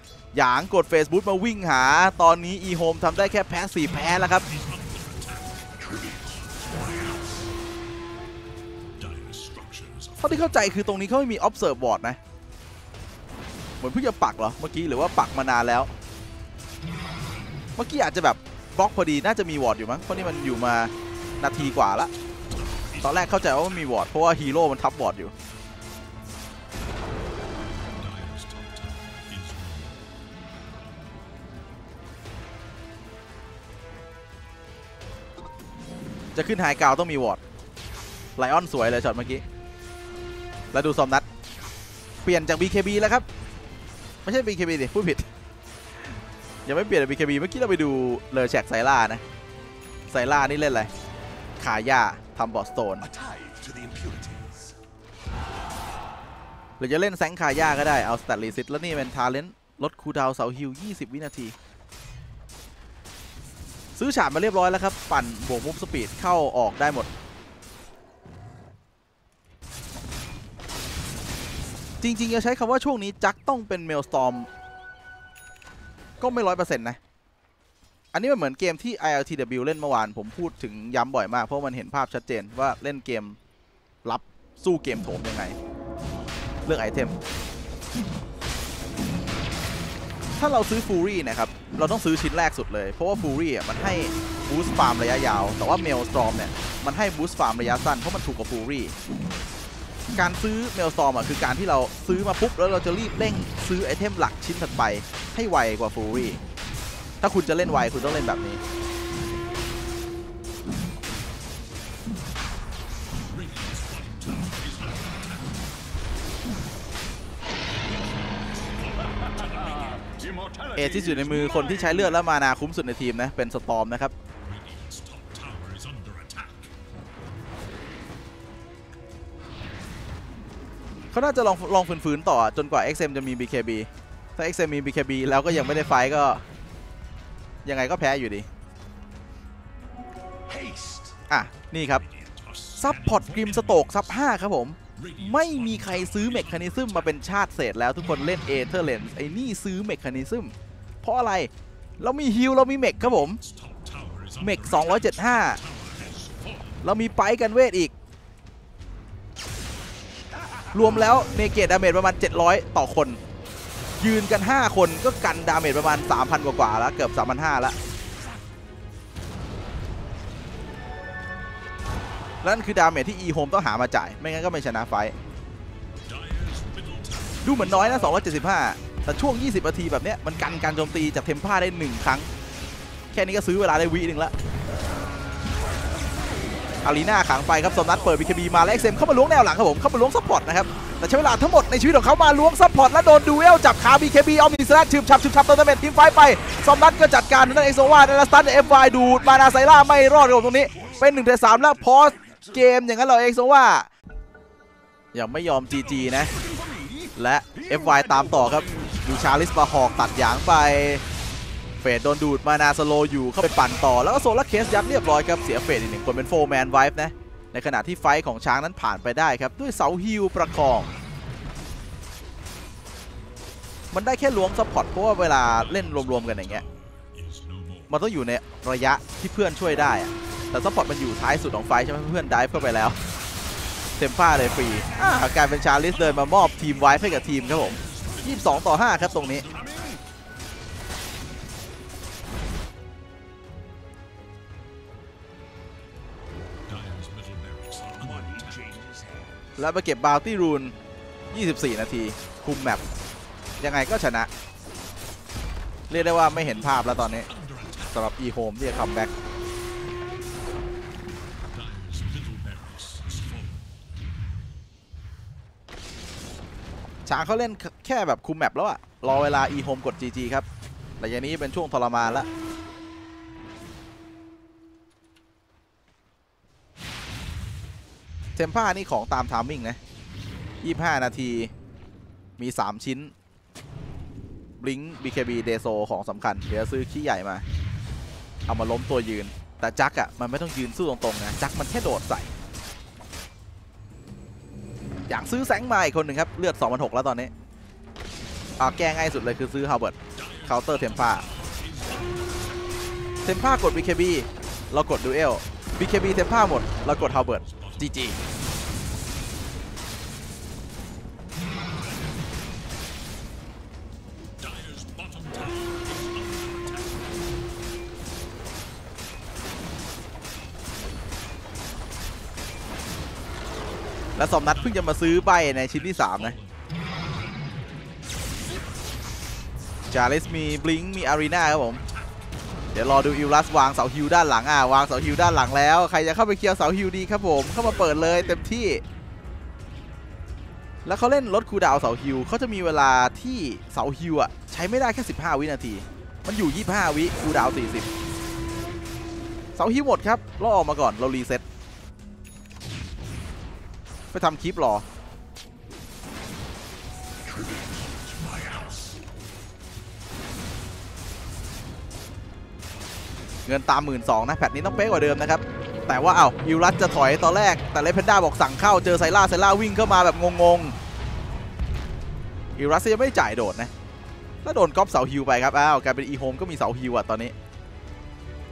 หยางกด Facebook มาวิ่งหา ตอนนี้อีโฮมทำได้แค่แพ้สี่แพ้แล้วครับเท่าที่เข้าใจคือตรงนี้เขาไม่มี observe board นะ เหมือนเพิ่งจะปักเหรอ เมื่อกี้หรือว่าปักมานานแล้ว เมื่อกี้อาจจะแบบ บล็อกพอดีน่าจะมีวอร์ดอยู่มั้งเพราะนี่มันอยู่มานาทีกว่าละตอนแรกเข้าใจว่ามันมีวอร์ดเพราะว่าฮีโร่มันทับวอร์ดอยู่จะขึ้นไฮกาวต้องมีวอร์ดไลออนสวยเลยช็อตเมื่อกี้ แล้วดูซอมนัด เปลี่ยนจาก BKB แล้วครับ ไม่ใช่ BKB ดิพูดผิด ยังไม่เปลี่ยนจาก BKB เมื่อกี้เราไปดูเลอแชกไซล่านะไซล่านี่เล่นอะไร ขาย่าทำบอสโตนหรือจะเล่นแซงคาย่าก็ได้ เอาสแตทรีซิตแล้วนี่เป็นทาเลนต์ลดคูดาวเสาฮิล20 วินาที ซื้อฉาบมาเรียบร้อยแล้วครับ ปั่นบวกมุฟสปีดเข้าออกได้หมด จริงๆจะใช้คำว่าช่วงนี้จักต้องเป็นเมลสตอม ก็ไม่ร้อยเปอร์เซ็นต์นะ อันนี้มันเหมือนเกมที่ ILTW เล่นเมื่อวาน ผมพูดถึงย้ำบ่อยมาก เพราะมันเห็นภาพชัดเจนว่าเล่นเกมรับสู้เกมโถมยังไงเรื่องไอเทม ถ้าเราซื้อฟูรี่นะครับ เราต้องซื้อชิ้นแรกสุดเลย เพราะว่าฟูรี่อะมันให้บูสต์ฟาร์มระยะยาว แต่ว่าเมลสตรอมเนี่ย มันให้บูสต์ฟาร์มระยะสั้น เพราะมันถูกกว่าฟูรี่การซื้อเมลสตอมอะคือการที่เราซื้อมาปุ๊บ แล้วเราจะรีบเร่งซื้อไอเทมหลักชิ้นถัดไป ให้ไวกว่าฟูรี่ ถ้าคุณจะเล่นไวคุณต้องเล่นแบบนี้ เอที่อยู่ในมือคนที่ใช้เลือดและมานาคุ้มสุดในทีมนะ เป็นสตอมนะครับเขาน่าจะลองลองฝืนๆต่อจนกว่า XM จะมี BKB ถ้า XM มี BKB แล้วก็ยังไม่ได้ไฟท์ก็ ยังไงก็แพ้อยู่ดี Haste. อะ นี่ครับ Radiant are ซัพพอร์ตกริมสโตกซับ5ครับผม Radiant's ไม่มีใครซื้อเมคคานิซึมมาเป็นชาติเศษแล้วทุกคนเล่นเอเธอร์เลนส์ไอ้นี่ซื้อเมคคานิซึมเพราะอะไร เรามีฮิลเรามีเมคครับผม top tower is เม under ค attack. 275 Tower has fallen. เรามีไปกันเวทอีกรวมแล้วเนเกตดาเมจประมาณ 700 ต่อคน ยืนกัน 5 คนก็กันดาเมจประมาณ 3,000 กว่าๆแล้ว เกือบ 3,500 แล้วแล้วนั่นคือดาเมจที่อีโฮมต้องหามาจ่าย ไม่งั้นก็ไม่ชนะไฟ ดูเหมือนน้อยนะ 275 แต่ช่วง 20 นาทีแบบเนี้ยมันกันการโจมตีจากเทมพ่าได้ 1 ครั้ง แค่นี้ก็ซื้อเวลาได้วิหนึ่งละอารีนาขังไปครับสมนัดเปิด BKB มาแล้ว XM เข้ามาล้วงแนวหลังครับผมเข้ามาล้วงซัพพอร์ตนะครับ แต่ใช้เวลาทั้งหมดในชีวิตของเขามาล้วงซัพพอร์ตและโดนดูเอลจับขา BKB เอามีสแลชชืบฉับชืบฉับเติมเมททีมไฟไปสมนัดก็จัดการทางด้านเอโซวาในลัสตันเอฟไดูดมานาไซล่าไม่รอดครับตรงนี้ เป็น1นึ่งสามแล้วพอสเกมอย่างนั้นเหรอเอ็กโซวายังไม่ยอม GG นะ และ FY ตามต่อครับมีชาลิสมาหอกตัดหยางไปเฟดโดนดูดมานาสโลอยู่เข้าไปปั่นต่อแล้วก็โซล่าเคสยัดเรียบร้อยครับเสียเฟดอีกหนึ่งคนเป็นโฟร์แมนไวฟ์นะ ในขณะที่ไฟของช้างนั้นผ่านไปได้ครับ ด้วยเสาฮิลประคอง มันได้แค่ล้วงซัพพอร์ตเพราะว่าเวลาเล่นรวมๆกันอย่างเงี้ยมันต้องอยู่ในระยะที่เพื่อนช่วยได้ แต่ซัพพอร์ตมันอยู่ท้ายสุดของไฟใช่ไหมเพื่อนได้เข้าไปแล้วเต็มผ้าเลยฟรีกลายเป็นชาลิสเดินมามอบทีมไวฟ์ให้กับทีมครับผม 22 ต่อ 5 ครับตรงนี้ แล้วมาเก็บบาวตี้รูน 24 นาที คุมแมปยังไงก็ชนะ เรียกได้ว่าไม่เห็นภาพแล้วตอนนี้สำหรับ e-home ที่จะคัมแบ็กช้างเขาเล่นแค่แบบคุมแมปแล้วอะรอเวลา e-home กด GG ครับหลังจานี้เป็นช่วงทรมานแล้ว เทม p านี่ของตามทามมิ่งนะ 25 นาที มี 3 ชิ้นบลิง BKB เดโซของสำคัญ เดี๋ยวซื้อขี้ใหญ่มา เอามาล้มตัวยืน แต่จักอะมันไม่ต้องยืนสู้ตรงๆนะ จักมันแค่โดดใส่ อยากซื้อแสงมาอีกคนหนึ่งครับ เลือด2,600แล้วตอนนี้อาแก้ง่ายสุดเลยคือซื้อฮาวเวิร์ดเคาน์เตอร์เทม p าเทม p ากด BKB เรากดดูเอล BKB เทม p าหมด เรากดฮาวเวิร์ด GG Dyer's bottom tower is under attack. และสมนัดเพิ่งจะมาซื้อใบในชิ้นที่ 3 นะ จาริสมีบลิงมีอารีนาครับผม ดี๋ยวรอดูอิลลัสวางเสาฮิวด้านหลังอะวางเสาฮิวด้านหลังแล้ว ใครจะเข้าไปเคลียร์เสาฮิวดีครับผม เข้ามาเปิดเลยเต็มที่ แล้วเขาเล่นลดคูดาวเสาฮิวเขาจะมีเวลาที่เสาฮิวอะใช้ไม่ได้แค่ 15 วินาที มันอยู่ 25 วิคูดาว 40 เสาฮิวหมดครับเราออกมาก่อนเรารีเซ็ตไปทำคลิปรอ เงินตามหมื่นสองนะแพทนี้ต้องเป๊ะกว่าเดิมนะครับ แต่ว่าเอา้ายูรัสจะถอยตอนแรก แต่เลฟเพนด้าบอกสั่งเข้าเจอไซล่าไซล่าวิ่งเข้ามาแบบงงๆยูรัสยังไม่จ่ายโดดนะแล้วโดนก๊อปเสาฮิวไปครับอ้าวกลายเป็นอีโฮมก็มีเสาฮิวอะตอนนี้